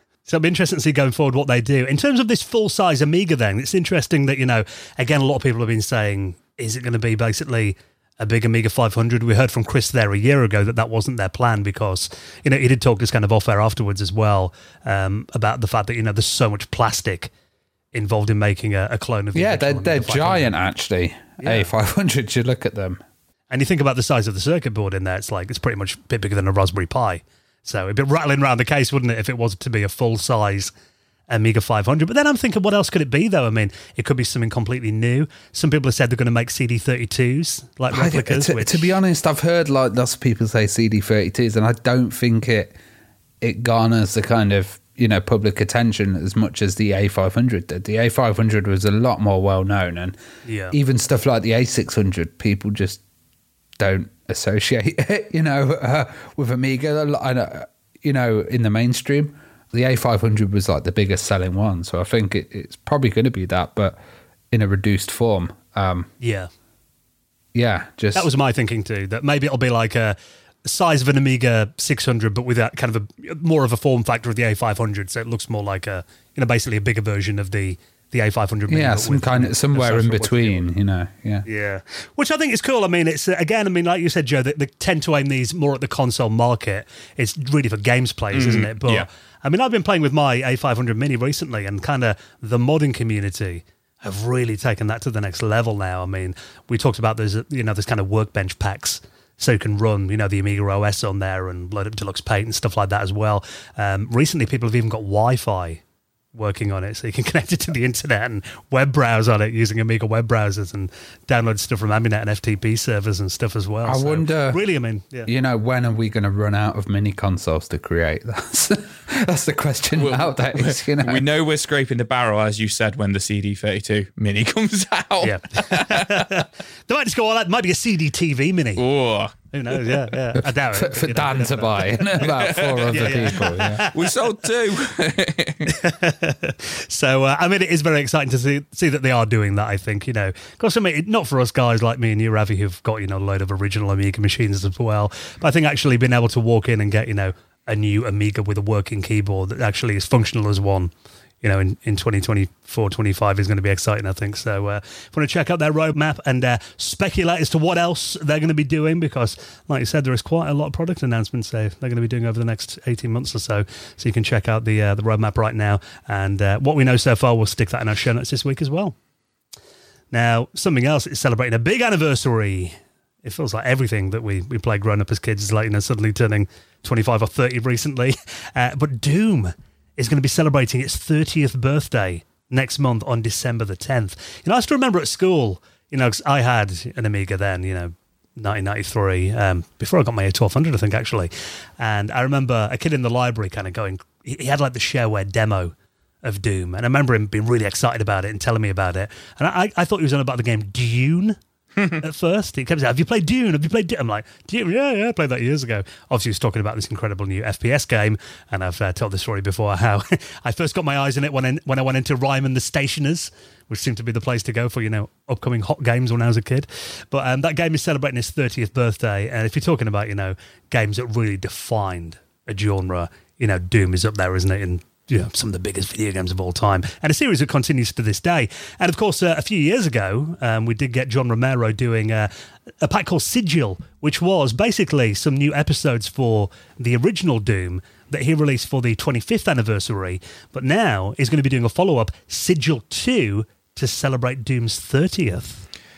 So it'll be interesting to see going forward what they do. In terms of this full size Amiga, then, it's interesting that, you know, again, a lot of people have been saying, is it going to be basically a big Amiga 500? We heard from Chris there a year ago that that wasn't their plan because, you know, he did talk this kind of off air afterwards as well um, about the fact that, you know, there's so much plastic involved in making a, a clone of the yeah they're, they're the giant actually. Yeah. a500 you look at them. And you think about the size of the circuit board in there it's like it's pretty much a bit bigger than a raspberry pi. So it'd be rattling around the case wouldn't it if it was to be a full size Amiga 500 but then I'm thinking what else could it be though? I mean it could be something completely new. Some people have said they're going to make CD32s like replicas to, which... to be honest I've heard like lots of people say CD32s and I don't think it it garners the kind of you know public attention as much as the A500 did. The A500 was a lot more well known, and yeah. even stuff like the A600, people just don't associate it, you know, uh, with Amiga. I you know, in the mainstream, the A500 was like the biggest selling one, so I think it, it's probably going to be that, but in a reduced form. Um, yeah, yeah, just that was my thinking too. That maybe it'll be like a size of an Amiga 600, but with that kind of a more of a form factor of the A500. So it looks more like a, you know, basically a bigger version of the the A500. Mini, Yeah, some with kind of somewhere in between, you know. Yeah. yeah, which I think is cool. I mean, it's again, I mean, like you said, Joe, they, they tend to aim these more at the console market. It's really for games players, isn't mm, it? But yeah. I mean, I've been playing with my A500 Mini recently, and kind of the modding community have really taken that to the next level now. I mean, we talked about those, you know, this kind of workbench packs. So you can run, you know, the Amiga OS on there and load up Deluxe Paint and stuff like that as well. Um, recently, people have even got Wi-Fi working on it, so you can connect it to the internet and web browse on it using Amiga web browsers and download stuff from Aminet and FTP servers and stuff as well. I So, wonder- really, I mean, yeah. You know, when are we going to run out of mini consoles to create? That's that's the question nowadays. You know, We know we're scraping the barrel, as you said, when the CD32 Mini comes out. Yeah, they might just go all that. Might be a CD TV mini. Oh, Who knows? Yeah, yeah. I doubt for, it. for know, Dan you to buy about four other yeah. people. Yeah. we sold two. So uh, I mean, it is very exciting to see see that they are doing that. I think you know, because I mean, not for us guys like me and you, Ravi, who've got you know a load of original Amiga machines as well. But I think actually being able to walk in and get you know a new Amiga with a working keyboard that actually is functional as one. You know, in, in 2024, 25 is going to be exciting, I think. So, uh, if you want to check out their roadmap and uh, speculate as to what else they're going to be doing, because, like you said, there is quite a lot of product announcements they, they're going to be doing over the next 18 months or so. So, you can check out the uh, the roadmap right now. And uh, what we know so far, we'll stick that in our show notes this week as well. Now, something else is celebrating a big anniversary. It feels like everything that we, we played growing up as kids is like, you know, suddenly turning 25 or 30 recently. Uh, but Doom is going to be celebrating its 30th birthday next month on December the 10th. You know, I still remember at school, you know, I had an Amiga then, you know, 1993, um, before I got my A1200, I think, actually. And I remember a kid in the library kind of going, he he had like the shareware demo of Doom. And I remember him being really excited about it and telling me about it. And I, I thought he was on about the game Dune at first. He kept out, Have you played Dune? Have you played Dune? I'm like, Dune? Yeah, yeah, I played that years ago. Obviously, he was talking about this incredible new FPS game. And I've uh, told the story before how I first got my eyes on it when I, when I went into Ryman the Stationers, which seemed to be the place to go for, you know, upcoming hot games when I was a kid. But um, that game is celebrating its 30th birthday. And if you're talking about, you know, games that really defined a genre, you know, Doom is up there, isn't it? In you know, some of the biggest video games of all time, and a series that continues to this day. And of course, uh, a few years ago, um, we did get John Romero doing uh, a pack called Sigil, which was basically some new episodes for the original Doom that he released for the 25th anniversary. But now he's going to be doing a follow up, Sigil 2, to celebrate Doom's 30th.